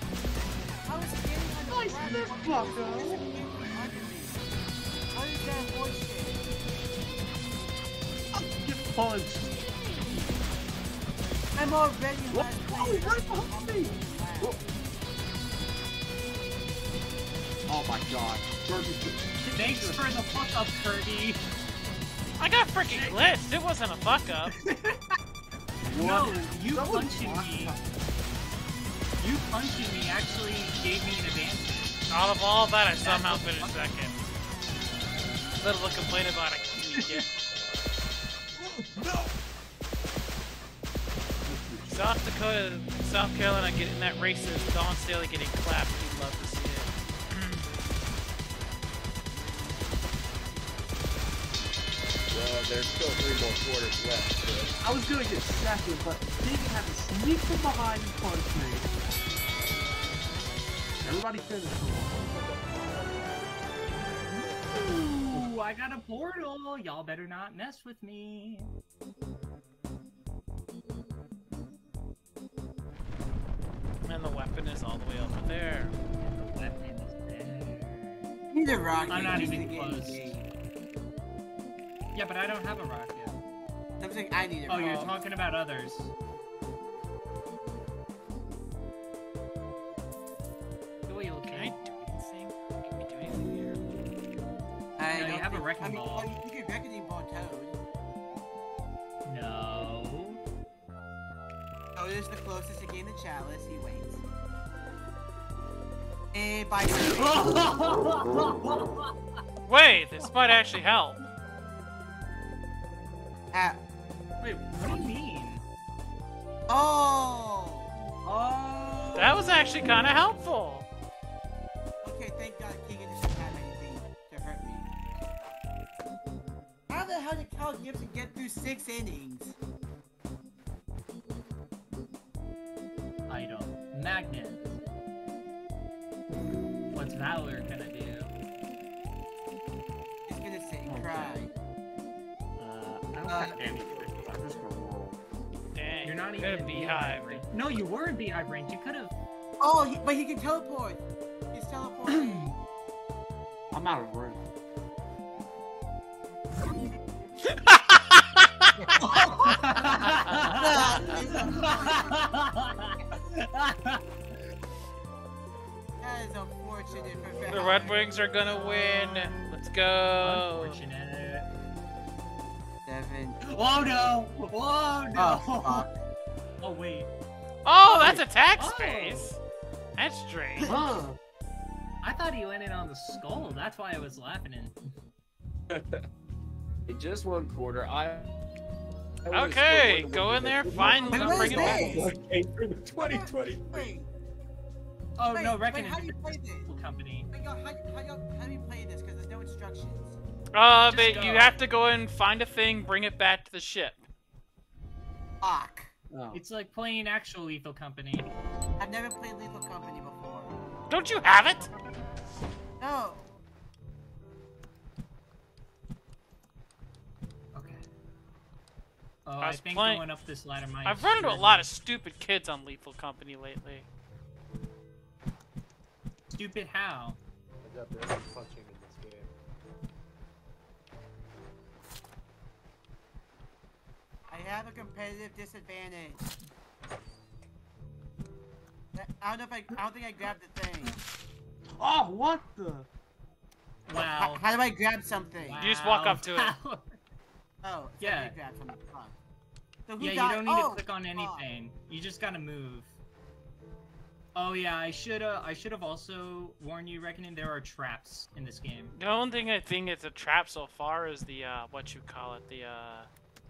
I was standing on the Nice platform. miss, Bucko. There was a kid under me. What is that bullshit? Get punched. I'm already What? last Oh, place. right behind me. Wow. Oh my god. Kirby, Thanks for the fuck up, Kirby. I got freaking glitched. It wasn't a fuck up. No, you Someone punching me. You punching me actually gave me an advantage. Out of all that, I somehow finished second. Little to complain about a kiwi kid. South Dakota, South Carolina getting that racist Dawn Staley getting clapped. There's still three more quarters left. So. I was gonna get second, but Keegan had to sneak from behind and punch me. Everybody finished for. Ooh, I got a portal. Y'all better not mess with me. And the weapon is all the way over there. The weapon is there. Need a rocket. I'm not even to get in the close. game. Yeah, but I don't have a rocket. I'm saying I need a Oh, you're talking about others. Go you Can I okay? do anything? Can we do anything here? I No, you don't have a wrecking I mean, ball. oh, you can wrecking ball Toad. No. Oh, Toad is the closest to getting the chalice. He waits. Eh, and by Wait, this might actually help. Ah. Wait, what do you mean? Oh. Oh. That was actually kind of helpful. Okay, thank God Keegan doesn't have anything to hurt me. How the hell did Cal Gibson get through six innings? Item. Magnet. What's Valor gonna do? He's gonna sit and Okay. cry. Anything. I'm just gonna roll. Dang. You're not even Good in beehive. range. No, you were in beehive range. You could have. Oh, he, but he can teleport. He's teleporting. I'm out of room. that is unfortunate for The Red Wings are gonna win. Let's go. Unfortunate. Seven. Oh no! Oh no! Oh, fuck. Oh wait. Oh, that's attack Oh. space. That's strange. Huh. I thought he landed on the skull. That's why I was laughing. In. In just one quarter, I. I Okay, go in there, the- find Wait, them, bring it back. this? Okay, for the 2020. Oh wait, no, wait, how do you play this? Company. Wait, yo, how, how, how do you play this? Because there's no instructions. Uh, but you have to go and find a thing, bring it back to the ship. Fuck. Oh. It's like playing actual Lethal Company. I've never played Lethal Company before. Don't you have it? No. Okay. Oh, I I, was think playing- going up this ladder might. I've run into a lot of stupid kids on Lethal Company lately. Stupid how? I got barely punching have a competitive disadvantage. I don't know if I. I don't think I grabbed the thing. Oh, what the? How, Wow. how do I grab something? wow. You just walk up to it. Oh, Yeah. I did grab something. Fuck. So who yeah, you don't need oh, to click on fuck. anything. You just gotta move. Oh yeah, I should uh, I should have also warned you. Wreckening there are traps in this game. The only thing I think is a trap so far is the, uh, what you call it, the, uh,